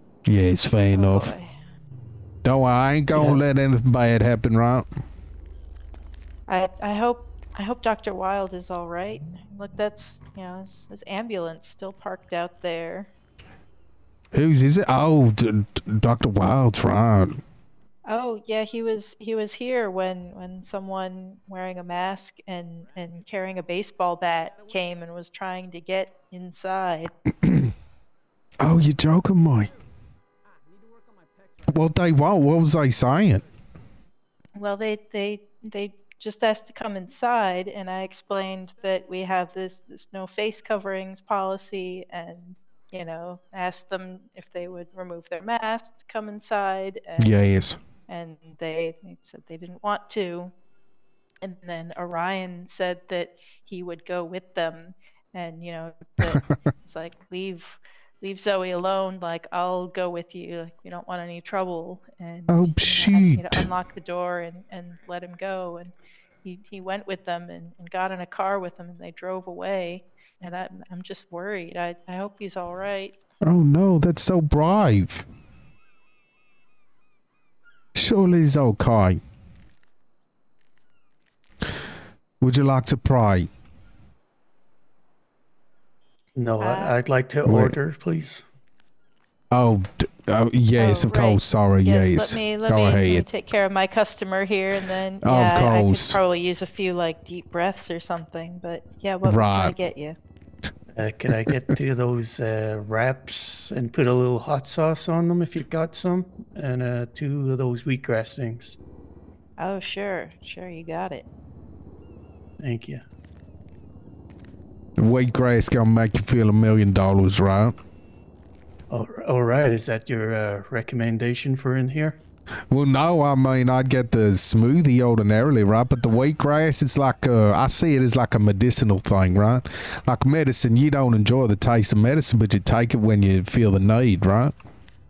Yeah, it's fair enough. boy. Don't worry, I ain't gonna let anything bad happen, right? I I hope I hope Dr. Wild is all right. Look, that's you know his, his ambulance still parked out there. Whose is it? Oh, D- D- Dr. Wild's right. Oh yeah, he was he was here when when someone wearing a mask and and carrying a baseball bat came and was trying to get inside. Oh, you're joking, mate. What they want? What was they saying? Well, they they they just asked to come inside, and I explained that we have this this no face coverings policy, and you know asked them if they would remove their mask to come inside, and Yes. and they, they said they didn't want to. And then Orion said that he would go with them, and you know, that it's like leave leave Zoe alone. Like I'll go with you. Like we don't want any trouble. And Oh, she asked me shoot. to unlock the door and and let him go. And he he went with them and, and got in a car with them, and they drove away. And I'm I'm just worried. I I hope he's all right. Oh no, that's so brave. Surely it's okay. Would you like to pray? No, Uh, I, I'd like to Wait. order, please. Oh, d- oh yes, Oh, of right. course. Sorry, yes. Let me let Go me, let me ahead. take care of my customer here, and then Of yeah, I- I could course. probably use a few like deep breaths or something. But yeah, what right. can I Right. get you? Uh, can I get two of those uh, wraps and put a little hot sauce on them if you've got some? And uh, two of those wheatgrass things. Oh sure, sure you got it. Thank you. Wheatgrass gonna make you feel a million dollars, right? All, all right, is that your uh, recommendation for in here? Well, no, I mean I'd get the smoothie ordinarily, right? But the wheatgrass, it's like uh, I see it as like a medicinal thing, right? Like medicine, you don't enjoy the taste of medicine, but you take it when you feel the need, right?